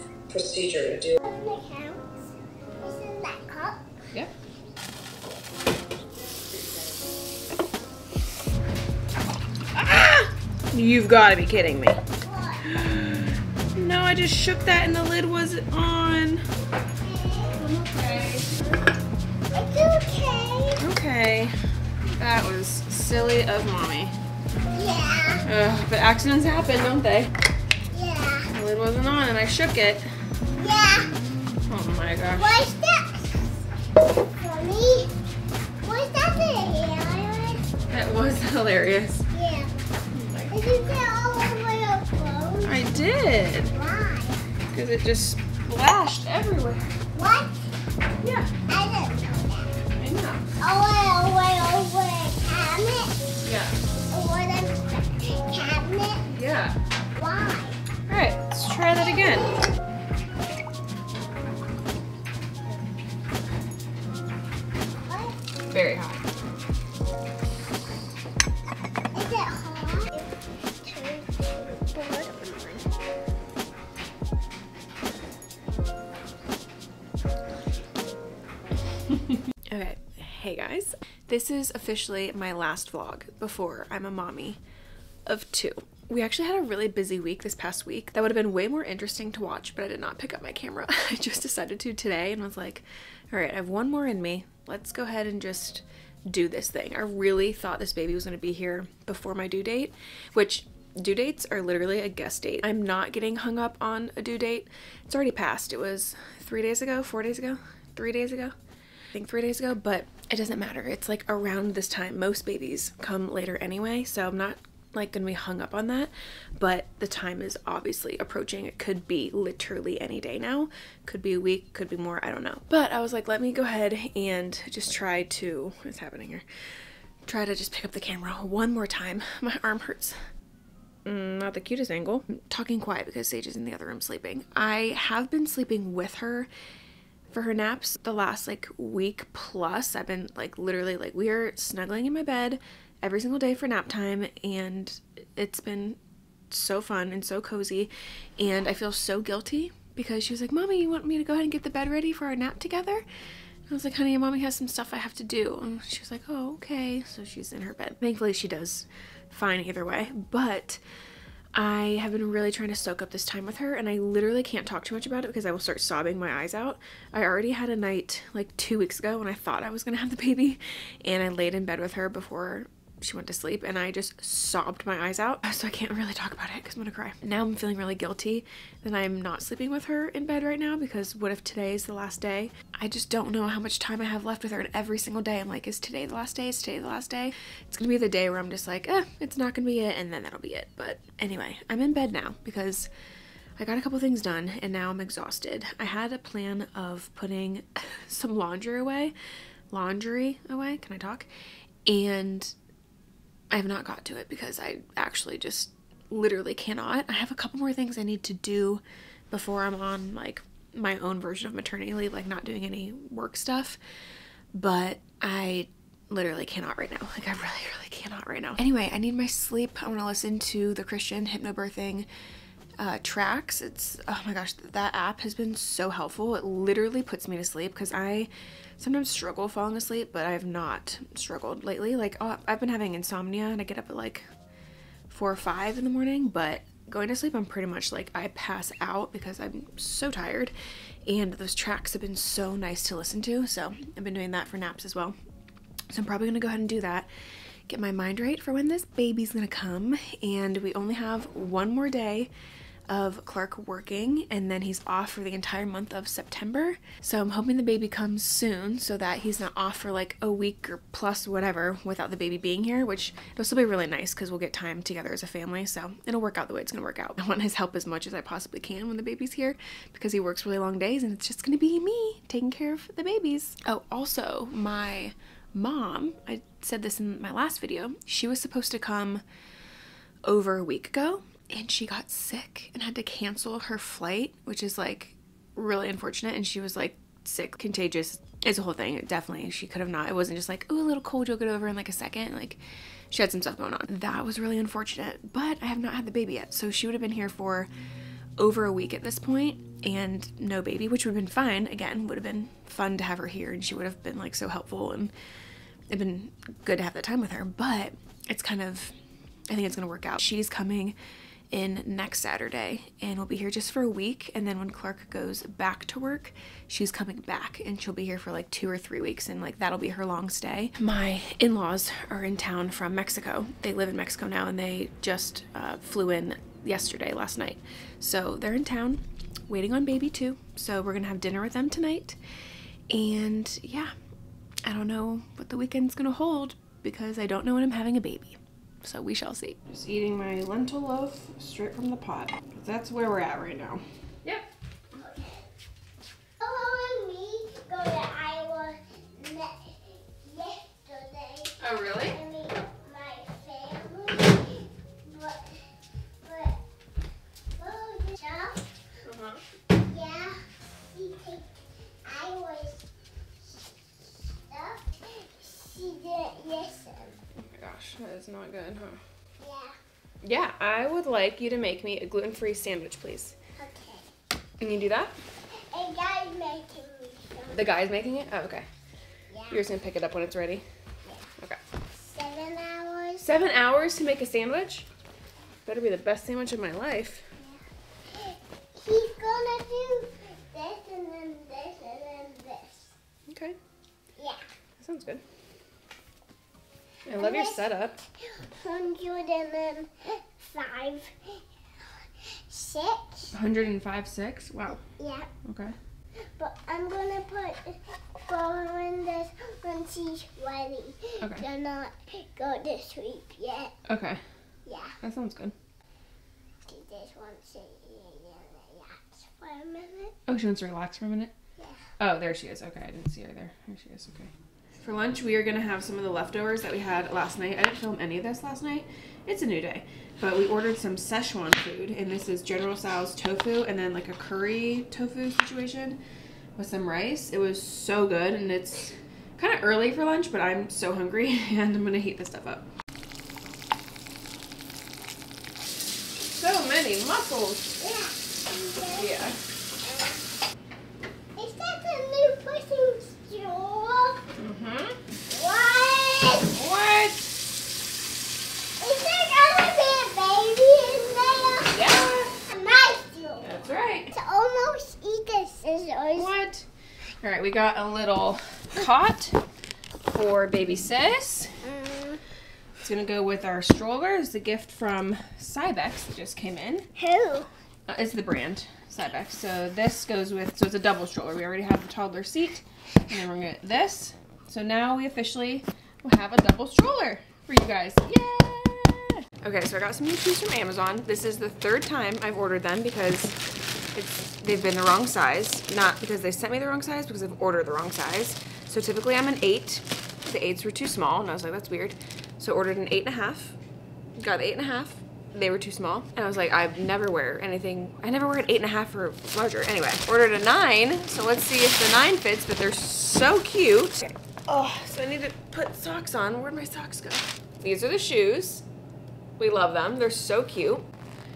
You've got to be kidding me. No, I just shook that and the lid wasn't on. Okay. That was silly of mommy. Yeah, Ugh, but accidents happen, don't they? yeah, The lid wasn't on and I shook it. yeah. Oh my gosh. What's that? Mommy? What's that thing? That was hilarious. All over? I did. Why? Because it just splashed everywhere. What? Yeah, I didn't know that. I know. Over, over, over the cabinet? Yeah. Over the cabinet? Yeah. Why? Alright, let's try that again. This is officially my last vlog before I'm a mommy of two. We actually had a really busy week this past week. That would have been way more interesting to watch, but I did not pick up my camera. I just decided to today and was like, all right, I have one more in me. Let's go ahead and just do this thing. I really thought this baby was going to be here before my due date, which due dates are literally a guess date. I'm not getting hung up on a due date. It's already passed. It was three days ago, four days ago, three days ago. I think three days ago, but it doesn't matter. It's like around this time. Most babies come later anyway, so I'm not like gonna be hung up on that. But the time is obviously approaching. It could be literally any day now. Could be a week, could be more, I don't know. But I was like, let me go ahead and just try to what's happening here? Try to just pick up the camera one more time. My arm hurts. Mm, not the cutest angle. I'm talking quiet because Sage is in the other room sleeping. I have been sleeping with her for her naps the last like week plus i've been like literally like we are snuggling in my bed every single day for nap time and it's been so fun and so cozy and i feel so guilty because she was like mommy you want me to go ahead and get the bed ready for our nap together I was like, honey, mommy has some stuff I have to do. And she was like, oh, okay. So she's in her bed. Thankfully, she does fine either way. But I have been really trying to soak up this time with her, and I literally can't talk too much about it because I will start sobbing my eyes out. I already had a night like two weeks ago when I thought I was gonna have the baby, and I laid in bed with her before she went to sleep, and I just sobbed my eyes out. So I can't really talk about it because I'm gonna cry. Now I'm feeling really guilty that I'm not sleeping with her in bed right now because what if today is the last day? I just don't know how much time I have left with her, and every single day I'm like, is today the last day? Is today the last day? It's gonna be the day where I'm just like, eh, it's not gonna be it, and then that'll be it. But anyway, I'm in bed now because I got a couple things done and now I'm exhausted. I had a plan of putting some laundry away, laundry away, can I talk? And I have not got to it because I actually just literally cannot. I have a couple more things I need to do before I'm on like my own version of maternity leave, like not doing any work stuff. But I literally cannot right now. Like I really, really cannot right now. Anyway, I need my sleep. I want to listen to the Christian hypnobirthing uh, tracks. It's oh my gosh, that app has been so helpful. It literally puts me to sleep because I sometimes struggle falling asleep, but I have not struggled lately. Like oh, I've been having insomnia and I get up at like four or five in the morning, but going to sleep, I'm pretty much like I pass out because I'm so tired. And those tracks have been so nice to listen to, so I've been doing that for naps as well. So I'm probably gonna go ahead and do that. Get my mind right for when this baby's gonna come. And we only have one more day of Clark working, and then he's off for the entire month of September. So I'm hoping the baby comes soon so that he's not off for like a week or plus whatever without the baby being here, which it'll still be really nice because we'll get time together as a family. So it'll work out the way it's gonna work out. I want his help as much as I possibly can when the baby's here because he works really long days and it's just gonna be me taking care of the babies. Oh, also, my mom, I said this in my last video, she was supposed to come over a week ago and she got sick and had to cancel her flight, which is like really unfortunate. And she was like sick, contagious. It's a whole thing. Definitely, she could have not. It wasn't just like, oh, a little cold, you'll get over in like a second. Like, she had some stuff going on. That was really unfortunate. But I have not had the baby yet, so she would have been here for over a week at this point and no baby, which would have been fine. Again, would have been fun to have her here and she would have been like so helpful and it'd been good to have that time with her. But it's kind of, I think it's gonna work out. She's coming in next Saturday and will be here just for a week. And then when Clark goes back to work, she's coming back and she'll be here for like two or three weeks and like that'll be her long stay. My in laws are in town from Mexico. They live in Mexico now and they just uh, flew in yesterday, last night. So they're in town waiting on baby too. So we're gonna have dinner with them tonight. And yeah, I don't know what the weekend's gonna hold because I don't know when I'm having a baby. So we shall see. Just eating my lentil loaf straight from the pot. That's where we're at right now. Gosh, that is not good, huh? Yeah. Yeah, I would like you to make me a gluten-free sandwich, please. Okay. Can you do that? A guy's making me some. The guy's making it? Oh, okay. Yeah. You're just gonna pick it up when it's ready? Yeah. Okay. Seven hours. Seven hours to make a sandwich? Better be the best sandwich of my life. Yeah. He's gonna do this and then this and then this. Okay, Yeah. that sounds good. I love your setup. Hundred and then five, six. 105, 6? Wow. Yeah. Okay. But I'm gonna put go in this when she's ready. Okay. Do not go to sleep yet. Okay, Yeah. that sounds good. She just wants to relax for a minute. Oh, she wants to relax for a minute? Yeah. Oh, there she is. Okay, I didn't see her there. There she is. Okay. For lunch, we are going to have some of the leftovers that we had last night. I didn't film any of this last night. It's a new day. But we ordered some Szechuan food, and this is General Tso's tofu and then like a curry tofu situation with some rice. It was so good, and it's kind of early for lunch, but I'm so hungry, and I'm going to heat this stuff up. So many mussels. Yeah. Yeah. Is that the new pushing straw? Mm-hmm. What? What? Is there gonna be a baby in there? Yeah. A nice straw. That's right. It's almost eat the scissors. What? All right, we got a little cot for baby sis. Um, It's gonna go with our stroller. It's a gift from Cybex that just came in. who? Uh, it's the brand Cybex. So this goes with. So it's a double stroller. We already have the toddler seat, and then we're gonna get this. So now we officially will have a double stroller for you guys. Yay! Okay, so I got some new shoes from Amazon. This is the third time I've ordered them because it's, they've been the wrong size. Not because they sent me the wrong size, because I've ordered the wrong size. So typically I'm an eight. The eights were too small, and I was like, that's weird. So ordered an eight and a half. Got eight and a half. They were too small, and I was like, I never wear anything. I never wear an eight and a half or larger. Anyway, ordered a nine. So let's see if the nine fits. But they're so cute. Okay. Oh, so I need to put socks on. Where'd my socks go? These are the shoes. We love them. They're so cute,